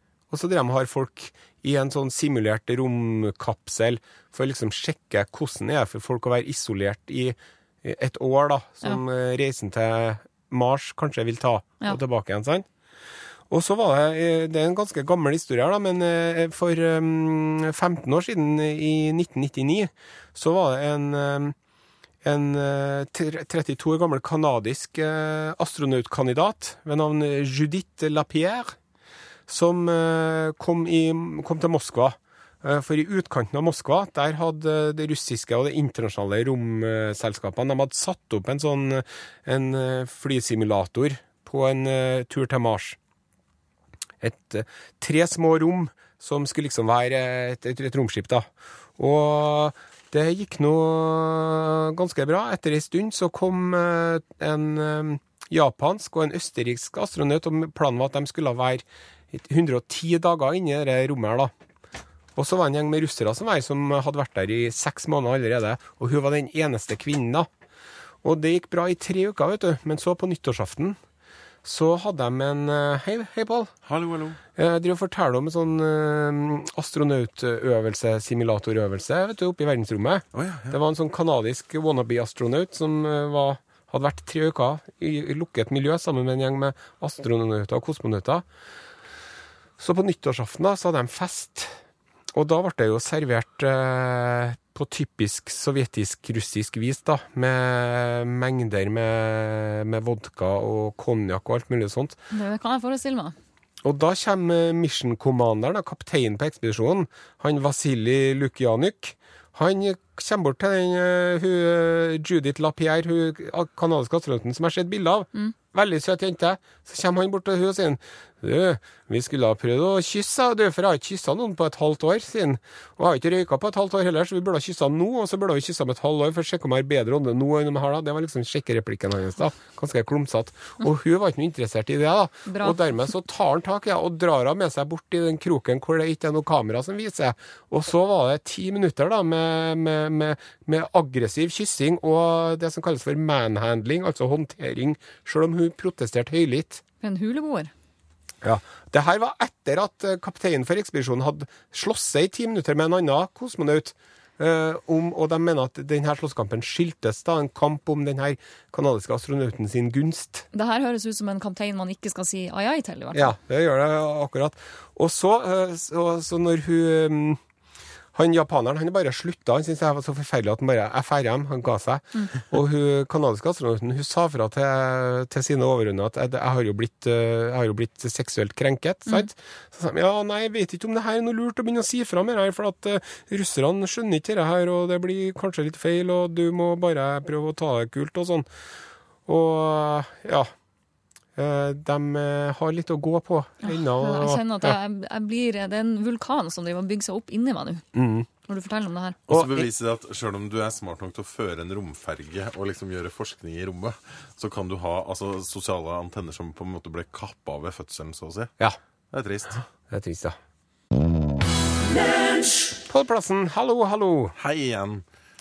Og så driver de og har folk i en sånn simulert romkapsel for å liksom sjekke hvordan det er for folk å være isolert i et år, da, som eh, reisen til Mars kanskje vil ta, Ja. og tilbake igjen. sant? Og så var det eh, Det er en ganske gammel historie her, da, men eh, for eh, 15 år siden, eh, i 1999, så var det en eh, en eh, tre- 32 år gammel kanadisk eh, astronautkandidat ved navn Judith Lapierre, som eh, kom, i, kom til Moskva. Eh, For i utkanten av Moskva der hadde eh, det russiske og det internasjonale romselskapene de hadde satt opp en sånn en eh, flysimulator på en eh, tur til Mars. Et, eh, tre små rom som skulle liksom være et, et, et romskip. da. Og det gikk nå ganske bra. Etter ei stund så kom eh, en eh, japansk og en østerriksk astronaut, og planen var at de skulle være 110 dager inne i det rommet her, da. Og så var det en gjeng med russere som, var, her, som hadde vært der i seks måneder allerede, og hun var den eneste kvinnen da. Og det gikk bra i tre uker, vet du, men så på nyttårsaften så hadde de en eh, Hei, hei Pål. Hallo, hallo. Jeg Eh, driver og forteller om en sånn eh, astronautøvelse, simulatorøvelse, vet du, oppe i verdensrommet. Å ja, ja. Det var en sånn kanadisk wannabe-astronaut som eh, var, hadde vært tre uker i, i lukket miljø sammen med en gjeng med astronauter og kosmonauter. Så på nyttårsaften da, så hadde de fest, og da ble det jo servert eh, på typisk sovjetisk-russisk vis, da, med mengder med, med vodka og konjakk og alt mulig sånt. Det kan jeg forestille meg. Og da kommer mission commanderen, da, kapteinen på ekspedisjonen, han Vasilij Lukjanyk. Han kommer bort til den eh, hun, eh, Judith Lapierre, hun ah, kanadiske astronauten som jeg har sett bilde av. Veldig søt jente. Så kommer han bort til hun og sier Du, vi skulle ha prøvd å kysse, du, for jeg har ikke kyssa noen på et halvt år, sier han. Og jeg har ikke røyka på et halvt år heller, så vi burde ha kyssa nå, og så burde vi kyssa om et halvt år for å sjekke om jeg har bedre ånde nå enn om jeg har da. Det var liksom sjekkereplikken hans, da. Ganske klumsete. Og hun var ikke noe interessert i det, da. Bra. Og dermed så tar han tak ja, og drar henne med seg bort i den kroken hvor det ikke er noe kamera som viser. Og så var det ti minutter da med, med, med, med aggressiv kyssing og det som kalles for manhandling, altså håndtering, sjøl om hun protesterte høylytt. En huleboer. Ja. Det her var etter at eh, kapteinen for ekspedisjonen hadde slåss seg i ti minutter med en annen kosmonaut. eh, om, og de mener at denne slåsskampen skyldtes da en kamp om denne kanadiske astronauten sin gunst. Det her høres ut som en kaptein man ikke skal si ai ai til, i hvert fall. Ja, det gjør det akkurat. Og så, eh, så, så når hun mm, Han japaneren han bare slutta. Han syntes det her var så forferdelig at han bare FRM, han ga seg. Og hun kanadiske astronauten hun sa fra til, til sine overordnede at jeg, jeg, har jo blitt, eh, jeg har jo blitt seksuelt krenket. Sant? Så sa de ja, nei, jeg vet ikke om det her er noe lurt å begynne å si fra mer her, for at eh, russerne skjønner ikke det her, og det blir kanskje litt feil, og du må bare prøve å ta det kult og sånn. Og ja. Eh, De eh, har litt å gå på ennå. Men Jeg og- kjenner at ja. jeg, jeg blir, det er en vulkan som driver og bygger seg opp inni meg nå, Mhm. når du forteller om det her. Og så Og- beviser det at selv om du er smart nok til å føre en romferge og liksom gjøre forskning i rommet, så kan du ha altså, sosiale antenner som på en måte ble kappa ved fødselen, så å si. ja. Det er trist. Det er trist, ja. Pål Plassen, hallo, hallo. Hei igjen.